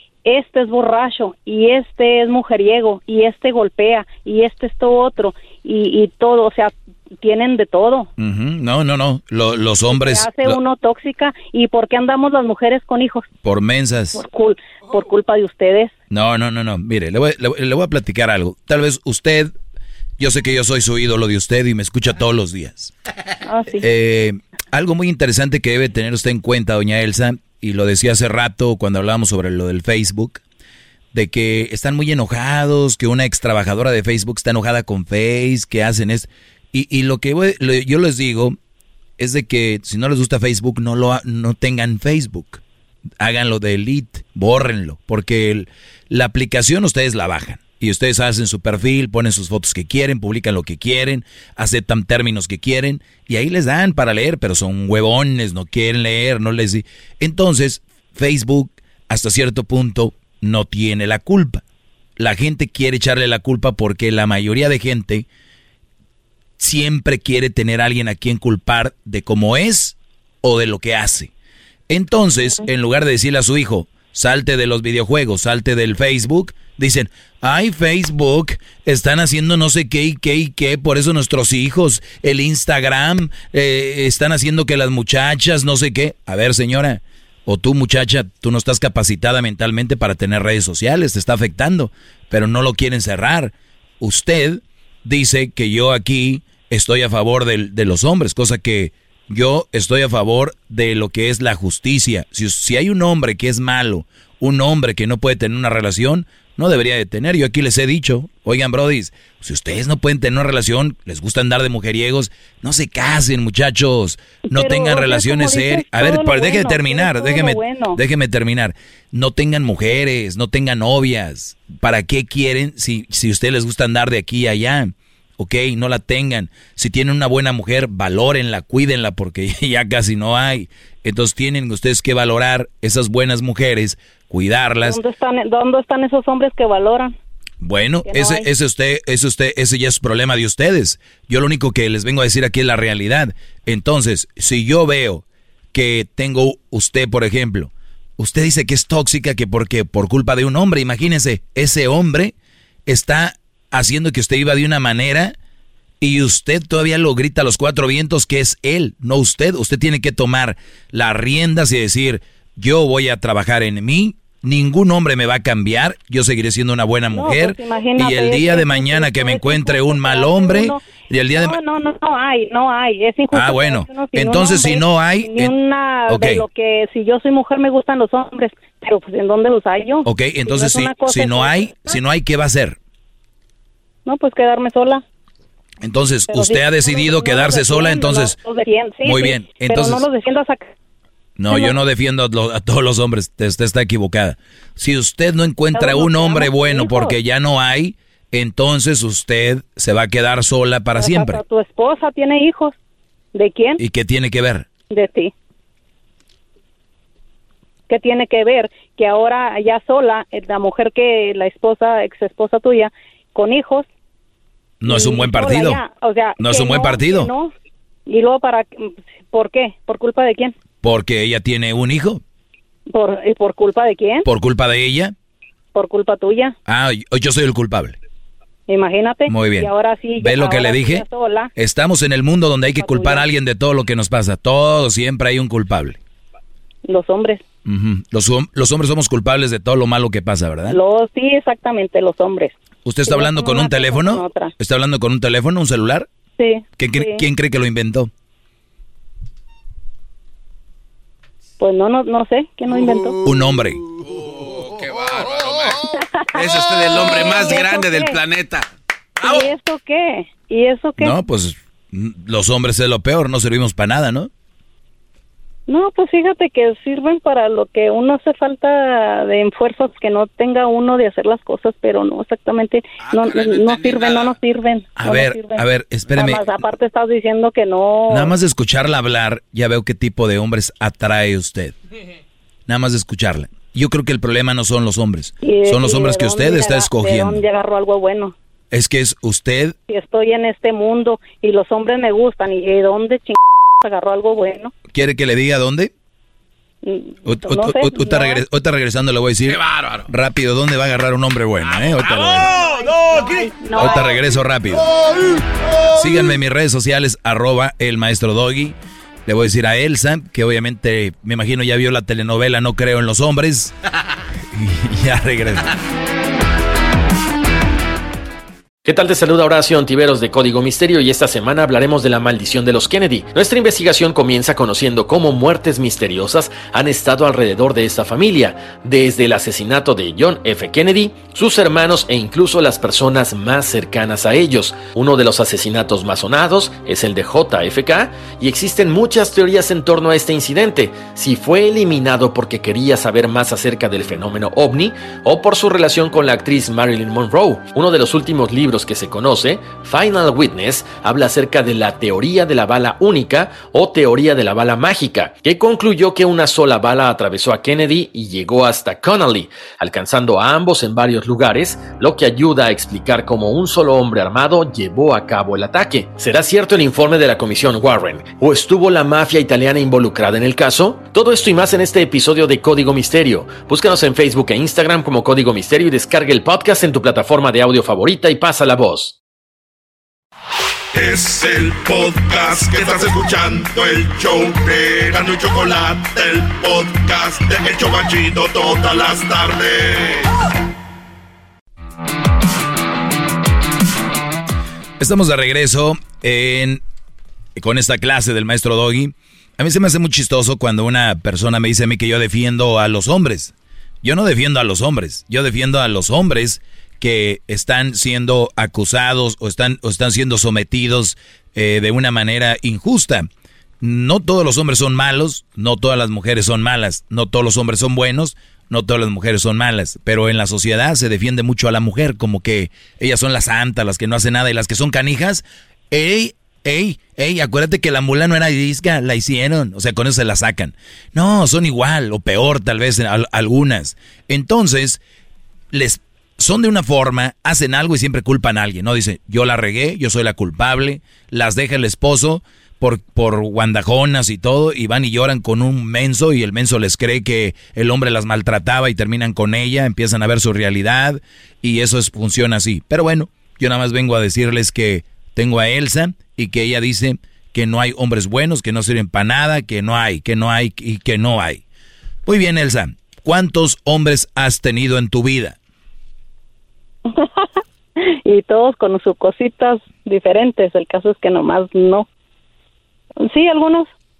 Este es borracho y este es mujeriego y este golpea y este esto otro y, y todo, o sea, tienen de todo. no, no, no. Lo- los Se hombres hace lo- uno tóxica y ¿por qué andamos las mujeres con hijos? por mensas. Por, cul- por culpa de ustedes. No, no, no, no. Mire, le voy, le voy- le voy a platicar algo. Tal vez usted, yo sé que yo soy su ídolo de usted y me escucha todos los días. Ah, sí. Eh, algo muy interesante que debe tener usted en cuenta, doña Elsa, y lo decía hace rato cuando hablábamos sobre lo del Facebook. de que están muy enojados, que una ex trabajadora de Facebook está enojada con Face, que hacen es... Y, y lo que yo les digo es de que si no les gusta Facebook, no, lo, no tengan Facebook. Háganlo de Elite, bórrenlo, porque la aplicación ustedes la bajan. Y ustedes hacen su perfil, ponen sus fotos que quieren, publican lo que quieren, aceptan términos que quieren, y ahí les dan para leer, pero son huevones, no quieren leer, no les... Entonces, Facebook, hasta cierto punto, no tiene la culpa. La gente quiere echarle la culpa porque la mayoría de gente siempre quiere tener a alguien a quien culpar de cómo es o de lo que hace. Entonces, en lugar de decirle a su hijo, salte de los videojuegos, salte del Facebook, dicen, ay Facebook, están haciendo no sé qué y qué y qué, por eso nuestros hijos, el Instagram, eh, están haciendo que las muchachas, no sé qué. A ver señora, o tú muchacha, tú no estás capacitada mentalmente para tener redes sociales, te está afectando, pero no lo quieren cerrar. Usted dice que yo aquí estoy a favor de, los hombres, cosa que yo estoy a favor de lo que es la justicia. Si, si hay un hombre que es malo, un hombre que no puede tener una relación, no debería de tener. Yo aquí les he dicho, oigan, brodis, si ustedes no pueden tener una relación, les gusta andar de mujeriegos, no se casen, muchachos, no tengan relaciones serias. A ver, pues, déjeme terminar, déjeme, déjeme terminar. No tengan mujeres, no tengan novias. ¿Para qué quieren si, si ustedes les gusta andar de aquí a allá? Ok, no la tengan. Si tienen una buena mujer, valórenla, cuídenla, porque ya casi no hay. Entonces tienen ustedes que valorar esas buenas mujeres, cuidarlas. ¿Dónde están, dónde están esos hombres que valoran? Bueno, ese, ese usted, ese usted, ese ya es problema de ustedes. Yo lo único que les vengo a decir aquí es la realidad. Entonces, si yo veo que tengo usted, por ejemplo, usted dice que es tóxica, que porque por culpa de un hombre, imagínense, ese hombre está haciendo que usted iba de una manera y usted todavía lo grita a los cuatro vientos que es él, no usted. Usted tiene que tomar las riendas y decir, yo voy a trabajar en mí, ningún hombre me va a cambiar, yo seguiré siendo una buena mujer pues y el día de mañana que me encuentre un mal hombre y el día de no, no, no, no hay, no hay, es injusto. Ah, bueno, entonces si no hay, ni una de lo que si yo soy mujer me gustan los hombres, pero pues en dónde los hay yo. Ok, entonces si, si no hay, si no hay, ¿qué va a hacer? No, pues quedarme sola. Entonces, usted ha decidido quedarse sola, entonces... muy bien, entonces... no los defiendo a No, yo no defiendo a, todos los hombres, usted está equivocada. Si usted no encuentra un hombre bueno porque ya no hay, entonces usted se va a quedar sola para siempre. Tu esposa tiene hijos. ¿De quién? ¿Y qué tiene que ver? De ti. ¿Qué tiene que ver que ahora ya sola, la mujer que la esposa, ex esposa tuya, con hijos, no es un buen partido. o sea, no es un buen partido. No. Y luego, para, ¿por qué? ¿Por culpa de quién? Porque ella tiene un hijo. ¿Por, ¿Por culpa de quién? ¿Por culpa de ella? Por culpa tuya. Ah, yo soy el culpable. Imagínate. Muy bien. Y ahora sí. ¿Ve lo que le dije? Estamos en el mundo donde hay que culpar a alguien de todo lo que nos pasa. Todo, siempre hay un culpable. Los hombres. los, los, hombres somos culpables de todo lo malo que pasa, ¿verdad? Los, sí, exactamente, los hombres. ¿Usted está hablando con un teléfono? ¿Está hablando con un teléfono, un celular? Sí, ¿Quién cree que lo inventó? Pues no, no, no sé. ¿Quién lo inventó? Un hombre. ¡Qué bárbaro, Es usted el hombre más grande del planeta. ¿Y eso qué? ¿Y eso qué? No, pues los hombres es lo peor, no servimos para nada, ¿no? No, pues fíjate que sirven para lo que uno hace falta de esfuerzos que no tenga uno de hacer las cosas, pero no exactamente, ah, no, no, sirven, no nos sirven. A ver, a ver, espéreme. aparte estás diciendo que no. Nada más de escucharla hablar, ya veo qué tipo de hombres atrae usted. Nada más de escucharla. Yo creo que el problema no son los hombres, son los hombres que usted está escogiendo. ¿De dónde agarró algo bueno? Es que es usted. Si estoy en este mundo y los hombres me gustan, ¿y de dónde ching agarró algo bueno. ¿Quiere que le diga dónde? Ahorita no regresando le voy a decir Qué bárbaro. rápido dónde va a agarrar un hombre bueno. ¿eh? Ahorita, regreso rápido. Síganme en mis redes sociales, arroba el maestro Doggy. Le voy a decir a Elsa, que obviamente me imagino ya vio la telenovela No creo en los hombres. y ya regreso. ¿Qué tal te saluda Horacio Antiveros de Código Misterio y esta semana hablaremos de la maldición de los Kennedy? Nuestra investigación comienza conociendo cómo muertes misteriosas han estado alrededor de esta familia, desde el asesinato de John F. Kennedy, sus hermanos e incluso las personas más cercanas a ellos. Uno de los asesinatos más sonados es el de JFK y existen muchas teorías en torno a este incidente, si fue eliminado porque quería saber más acerca del fenómeno ovni o por su relación con la actriz Marilyn Monroe. Uno de los últimos libros que se conoce, Final Witness, habla acerca de la teoría de la bala única o teoría de la bala mágica, que concluyó que una sola bala atravesó a Kennedy y llegó hasta Connolly, alcanzando a ambos en varios lugares, lo que ayuda a explicar cómo un solo hombre armado llevó a cabo el ataque. ¿Será cierto el informe de la Comisión Warren? ¿O estuvo la mafia italiana involucrada en el caso? Todo esto y más en este episodio de Código Misterio. Búscanos en Facebook e Instagram como Código Misterio y descarga el podcast en tu plataforma de audio favorita y pasa la voz. Es el podcast que estás escuchando, el show de Gano y Chocolate, el podcast de El Chobachito todas las tardes. Estamos de regreso en, con esta clase del maestro Doggy. A mí se me hace muy chistoso cuando una persona me dice a mí que yo defiendo a los hombres. Yo no defiendo a los hombres, yo defiendo a los hombres que están siendo acusados o están, o están siendo sometidos eh, de una manera injusta. No todos los hombres son malos, no todas las mujeres son malas, no todos los hombres son buenos, no todas las mujeres son malas, pero en la sociedad se defiende mucho a la mujer, como que ellas son las santas, las que no hacen nada, y las que son canijas, ey, ey, ey, acuérdate que la mula no era disca, la hicieron, o sea, con eso se la sacan. No, son igual, o peor tal vez algunas. Entonces, les son de una forma, hacen algo y siempre culpan a alguien, ¿no? Dice, yo la regué, yo soy la culpable, las deja el esposo por, por guandajonas y todo, y van y lloran con un menso y el menso les cree que el hombre las maltrataba y terminan con ella, empiezan a ver su realidad y eso es, funciona así. Pero bueno, yo nada más vengo a decirles que tengo a Elsa y que ella dice que no hay hombres buenos, que no sirven para nada, que no hay, que no hay y que no hay. Muy bien, Elsa, ¿cuántos hombres has tenido en tu vida? y todos con sus cositas diferentes. El caso es que nomás no. Sí, algunos.